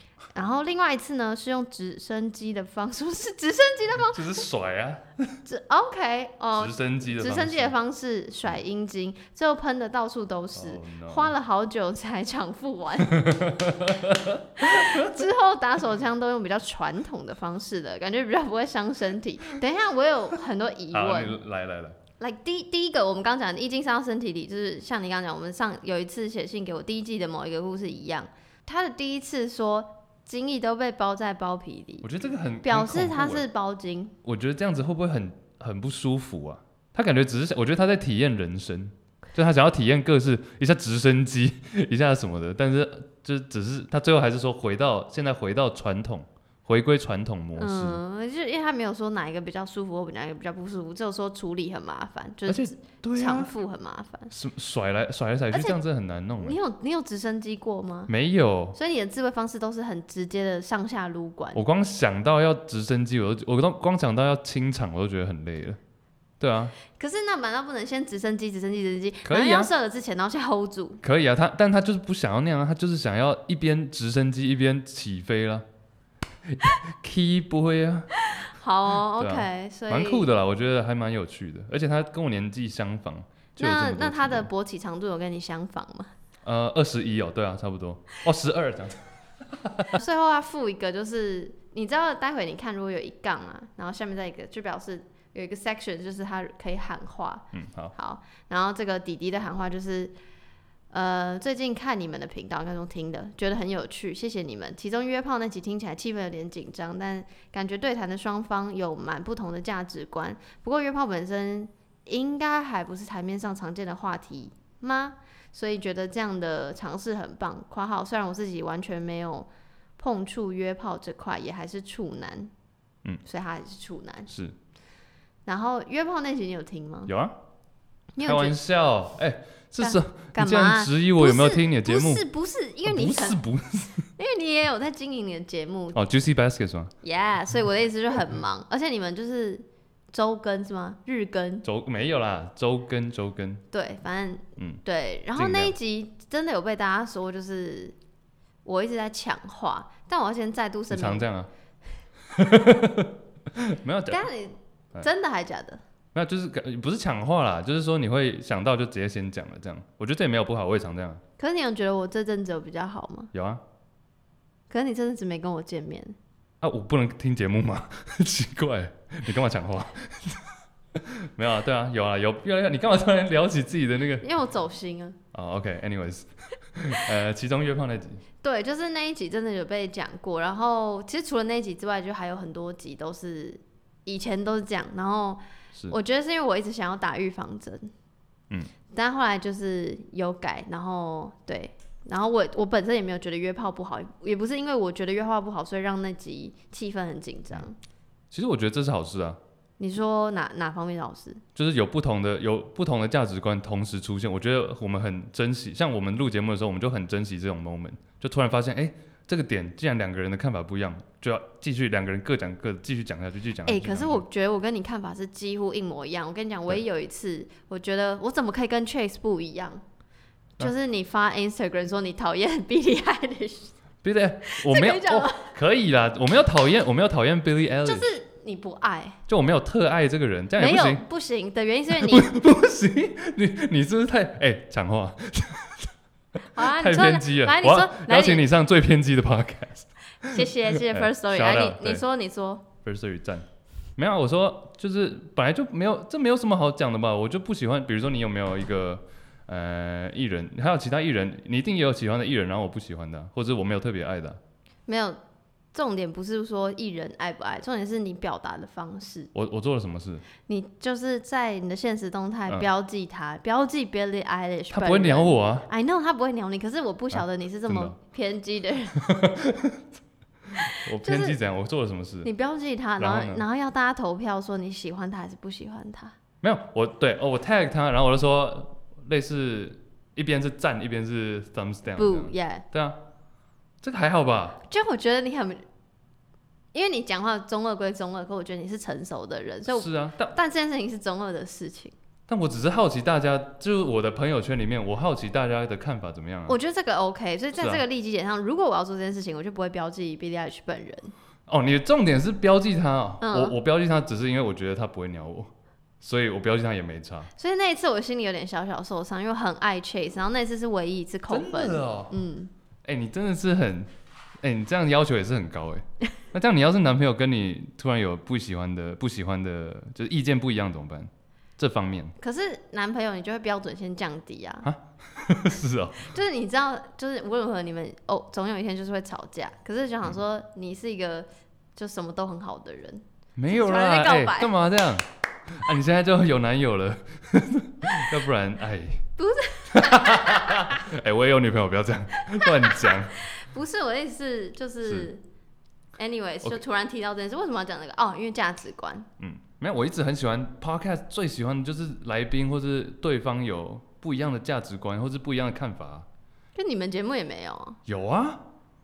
然后另外一次呢，是用直升机的方式， 是直升就是甩啊，直 OK 哦，直升机的直方升机的式方式甩阴茎，最后喷的到处都是。 Oh no 花了好久才偿付完。 之后打手枪都用比较传统的方式的，感觉比较不会伤 身体。等一下，我有很多疑好，啊问。你来来来， like 第第一个，我们刚讲的易经伤到身体里，就是像你刚刚讲，我们上有一次写信给我第一季的某一个故事一样，他的第一次说精液都被包在包皮里，我觉得这个很表示很恐他怖是欸包茎。我觉得这样子会不会很很不舒服啊？他感觉只是想，我觉得他在体验人生，就他想要体验各式，一下直升机， 一下什么的，但是就只是他最后还是说回到现在回到传统，回归传统模式。嗯，就是因为他没有说哪一个比较舒服或哪一个比较不舒服，只有说处理很麻烦，就而且是对偿啊，付很麻烦。什甩来甩来甩而去，且这样真的很难弄你欸。有你有直升机过吗？没有，所以你的自慰方式都是很直接的上下撸管。我光想到要直升机，我都我光光想到要清场，我都觉得很累了。对啊，可是那难道不能先直升机、直升机、直升机，可以啊然后要射了之前，然后先 hold 住？可以啊，他但他就是不想要那样啊，他就是想要一边直升机一边起飞啦，key boy 啊。好、哦对 o 啊 k 所以蛮酷的啦，我觉得还蛮有趣的，而且他跟我年纪相仿，就有这那么多那他的经验勃起长度有跟你相仿吗？ 呃二十一哦，对啊，差不多哦十二这样子，最后要附一个，就是你知道，待会你看如果有一杠啊，然后下面再一个，就表示有一个 section，就是他可以喊话。嗯好，好，然后这个弟弟的喊话就是，呃，最近看你们的频道，刚刚听的，觉得很有趣，谢谢你们。其中约炮那集听起来气氛有点紧张，但感觉对谈的双方有蛮不同的价值观。不过约炮本身应该还不是台面上常见的话题吗？所以觉得这样的尝试很棒。（括号虽然我自己完全没有碰触约炮这块，也还是处男，嗯，所以他还是处男。是然后约炮那集你有听吗？有啊，嗯你有开觉得玩笑，哎、这是你干竟嘛啊、然质疑我有没有不是听你的节目不？是不是，因为哦你不可是不是因为你也有在经营你的节目哦，Juicy Basket 是吗？ ，Yeah，所以我的意思就是很忙，而且你们就是周更是吗？日更周没有啦，周更周更，对，反正嗯对。然后尽那量一集真的有被大家说，就是我一直在抢话，但我要先再度你声常明，这样啊？ 没有讲，但你哎真的还假的？没有，就是感不是抢话啦，就是说你会想到就直接先讲了这样，我觉得这也没有不好，我也常这样啊，可是你有觉得我这阵子有比较好吗？有啊，可是你这阵子没跟我见面，啊，我不能听节目吗？ 奇怪，你干嘛讲话？ 没有啊，对啊，有啊，有，有，有你干嘛突然聊起自己的那个？因为我走心啊。哦，OK，anyways，、呃，其中约胖那集，对，就是那一集真的有被讲过。然后其实除了那一集之外，就还有很多集都是以前都是这样。然后是我觉得是因为我一直想要打预防针，嗯，但后来就是有改，然后对，然后我我本身也没有觉得约炮不好，也不是因为我觉得约炮不好，所以让那集气氛很紧张。嗯其实我觉得这是好事啊，你说哪哪方面的老师？就是有不同的有不同的价值观同时出现，我觉得我们很珍惜。像我们录节目的时候，我们就很珍惜这种 moment，就突然发现，哎、这个点既然两个人的看法不一样，就要继续两个人各讲各的，继续讲下去，继续讲下哎、去。继续可是讲下去我觉得我跟你看法是几乎一模一样。我跟你讲，我对也有一次，我觉得我怎么可以跟 Chase 不一样？嗯就是你发 Instagram 说你讨厌 Billie Eilish， Billie，我没有可以讲吗哦，可以啦，我没有讨厌，我没有讨厌 Billy Ellis，、就是你不爱，就我没有特爱这个人，这样没也不有行，不行的原因是因 为你不行，你你是不是太哎讲、话好啊，太你说偏激了？来，你我说要来，邀请你上最偏激的 podcast。谢谢谢谢 哎 First Story， shout 来 out，你对你说你说， Bursary 站。没有啊，我说就是本来就没有，这没有什么好讲的吧？我就不喜欢，比如说你有没有一个呃艺人，还有其他艺人，你一定也有喜欢的艺人，然后我不喜欢的啊、或者我没有特别爱的啊、没有重点不是说艺人爱不爱，重点是你表达的方式。我我做了什么事？你就是在你的现实动态嗯标记他，标记 Billie Eilish，他本不会人鸟我啊， I know 他不会鸟你，可是我不晓得你是这真的哦么偏激的人，我就是偏激怎样？我做了什么事？你标记他，然然后呢后然后要大家投票说你喜欢他还是不喜欢他。没有，我对哦，我 tag 他，然后我就说类似一边是赞，一边是 thumbs down 这不样。耶，对啊，这个还好吧？ yeah, 就我觉得你很，因为你讲话中二归中二，可我觉得你是成熟的人，所以我是嗯啊，但但这件事情是中二的事情。但我只是好奇大家，就是我的朋友圈里面，我好奇大家的看法怎么样啊？我觉得这个 OK，所以在是啊这个利基点上，如果我要做这件事情，我就不会标记 Billie Eilish 本人。哦，你的重点是标记他、哦嗯我我标记他只是因为我觉得他不会鸟我，所以我标记他也没差。所以那一次我心里有点小小受伤，因为我很爱 Chase，然后那一次是唯一一次扣真分。的哦，嗯，哎、你真的是很，哎、你这样要求也是很高哎。 那这样你要是男朋友跟你突然有不喜欢的、不喜欢的，就是意见不一样怎么办？这方面可是男朋友你就会标准先降低啊。是哦，就是你知道，就是无论如何你们哦，总有一天就是会吵架。可是就嗯想说，你是一个就什么都很好的人，没有突然啦，在告哎、白干嘛这样？ 啊，你现在就有男友了， 要不然哎，不是， 哎、我也有女朋友，不要这样乱讲。不是我的意思，就是。是 Anyways， OK 就突然提到这件事，为什么要讲这个？哦，因为价值观。嗯，没有，我一直很喜欢 podcast，最喜欢的就是来宾或是对方有不一样的价值观或是不一样的看法啊。就你们节目也没有啊，有啊，